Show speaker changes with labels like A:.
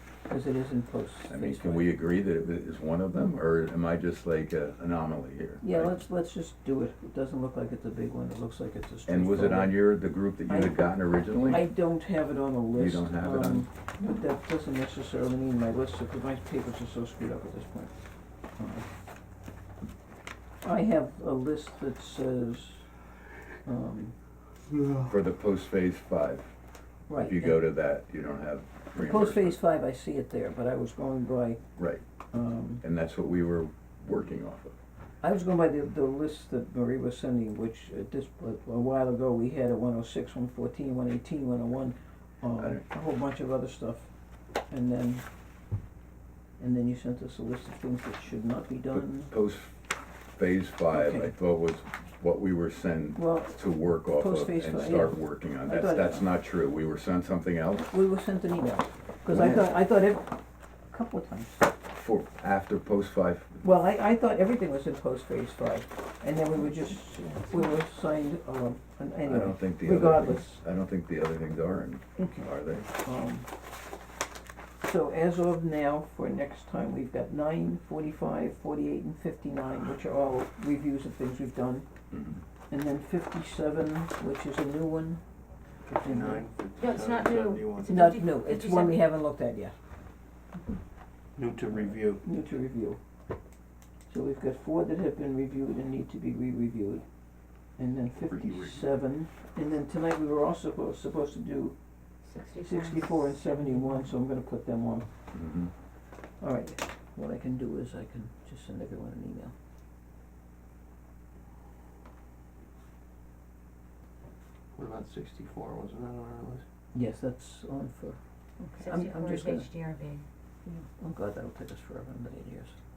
A: Cause it is in post.
B: I mean,
A: Facebook.
B: can we agree that it is one of them, or am I just like an anomaly here?
A: Yeah,
B: Like-
A: let's, let's just do it, it doesn't look like it's a big one, it looks like it's a straightforward.
B: And was it on your, the group that you had gotten originally?
A: I don't have it on a list,
B: don't have it on-
A: um, but that doesn't necessarily mean my list, because my papers are so screwed up at this point. Uh, I have a list that says, um,
B: For the post phase five,
A: right.
B: if you go to that, you don't have
A: Post phase
B: reimbursement.
A: five, I see it there, but I was going by,
B: Right,
A: um,
B: and that's what we were working off of.
A: I was going by the, the list that Marie was sending, which at this, a while ago, we had a one oh six, one fourteen, one eighteen, one oh one, um,
B: Alright.
A: a whole bunch of other stuff. And then, and then you sent us a list of things that should not be done.
B: Post phase five, I
A: Okay.
B: thought was what we were sent
A: Well,
B: to work off
A: Post
B: of
A: phase
B: and
A: five,
B: start
A: yeah.
B: working on.
A: I
B: That's,
A: thought-
B: that's not true. We were sent something else
A: we were sent an email, cause I
B: When?
A: thought, I thought ev- a couple of times.
B: for, after post five,
A: Well, I, I thought everything was in post phase five, and then we were just, we were signed, um, an-
B: I
A: anyway,
B: don't think the other
A: regardless.
B: things, I don't think the other things are, in-
A: Okay.
B: are they? Mm-hmm.
A: Um, so as of now, for next time, we've got nine, forty-five, forty-eight, and fifty-nine, which are all reviews of things we've done.
B: Mhm.
A: And then fifty-seven, which is a new one,
C: Fifty-nine,
D: No, it's
C: fifty-seven,
D: not new.
C: seventy-one.
D: It's a-
A: not
D: Fifty-
A: new, it's one we
D: 57.
A: haven't looked at yet,
C: New to review.
A: new to review. So we've got four that have been reviewed and need to be re-reviewed, and then
B: Re-reviewed.
A: fifty-seven, and then tonight we were also supposed, supposed to do
D: Sixty-four.
A: sixty-four and seventy-one, so I'm gonna put them on.
B: Mhm.
A: All right, what I can do is I can just send everyone an email.
C: What about sixty-four, wasn't that on our list?
A: Yes, that's on for, okay, I'm, I'm
D: Sixty-four is
A: just gonna,
D: HDRB.
A: I'm glad that'll take us forever, a million years.